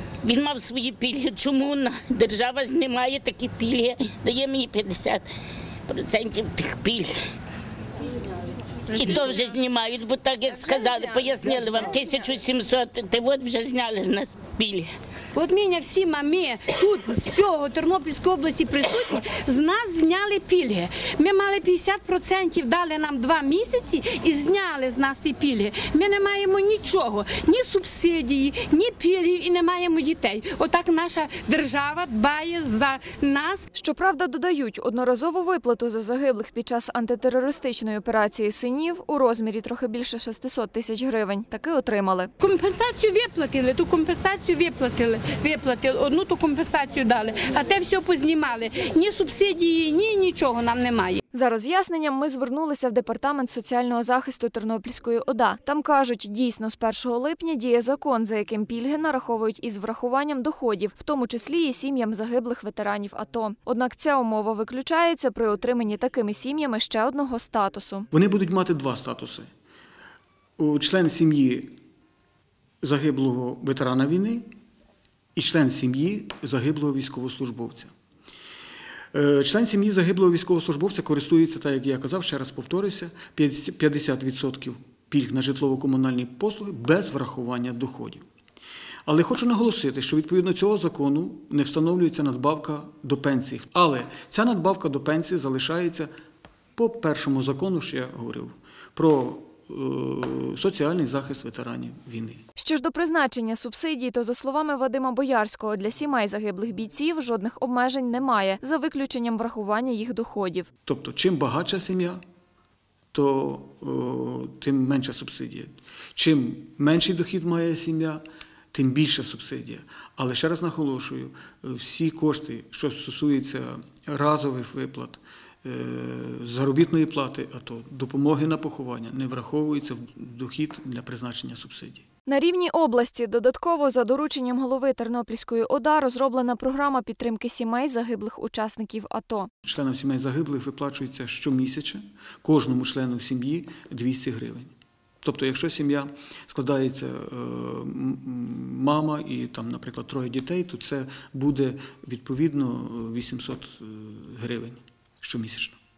Він мав свої пільги. Чому держава знімає такі пільги? Дає мені 50% тих пільг. І то вже знімають, бо так як сказали, пояснили вам 1700, ти от вже зняли з нас пільги. От нині всі мами тут з всього Тернопільської області присутні, з нас зняли пільги. Ми мали 50%, дали нам два місяці і зняли з нас ті пільги. Ми не маємо нічого, ні субсидії, ні пільгів і не маємо дітей. Отак наша держава дбає за нас. Щоправда, додають, одноразову виплату за загиблих під час антитерористичної операції синів у розмірі трохи більше 600 тисяч гривень таки отримали. Компенсацію виплатили, ту компенсацію виплатили, виплатили, одну ту компенсацію дали, а те все познімали. Ні субсидії, ні нічого нам немає. За роз'ясненням ми звернулися в департамент соціального захисту Тернопільської ОДА. Там кажуть, дійсно з 1 липня діє закон, за яким пільги нараховують із врахуванням доходів, в тому числі і сім'ям загиблих ветеранів АТО. Однак ця умова виключається при отриманні такими сім'ями ще одного статусу. Вони будуть мати два статуси: член сім'ї загиблого ветерана війни і член сім'ї загиблого військовослужбовця. Е, Член сім'ї загиблого військовослужбовця користується, так як я казав, ще раз повторюся, 50% пільг на житлово-комунальні послуги без врахування доходів. Але хочу наголосити, що відповідно цього закону не встановлюється надбавка до пенсії. Але ця надбавка до пенсії залишається по першому закону, що я говорив, про соціальний захист ветеранів війни. Що ж до призначення субсидій, то за словами Вадима Боярського, для сімей загиблих бійців жодних обмежень немає, за виключенням врахування їх доходів. Тобто, чим багатша сім'я, то е, тим менша субсидія. Чим менший дохід має сім'я, тим більша субсидія. Але ще раз наголошую, е, всі кошти, що стосуються разових виплат, е, заробітної плати, а то допомоги на поховання, не враховуються в дохід для призначення субсидій. На рівні області додатково за дорученням голови Тернопільської ОДА розроблена програма підтримки сімей загиблих учасників АТО. Членам сімей загиблих виплачується щомісяча кожному члену сім'ї 200 гривень. Тобто, якщо сім'я складається е, мама і там, наприклад, троє дітей, то це буде відповідно 800 е, гривень щомісячно.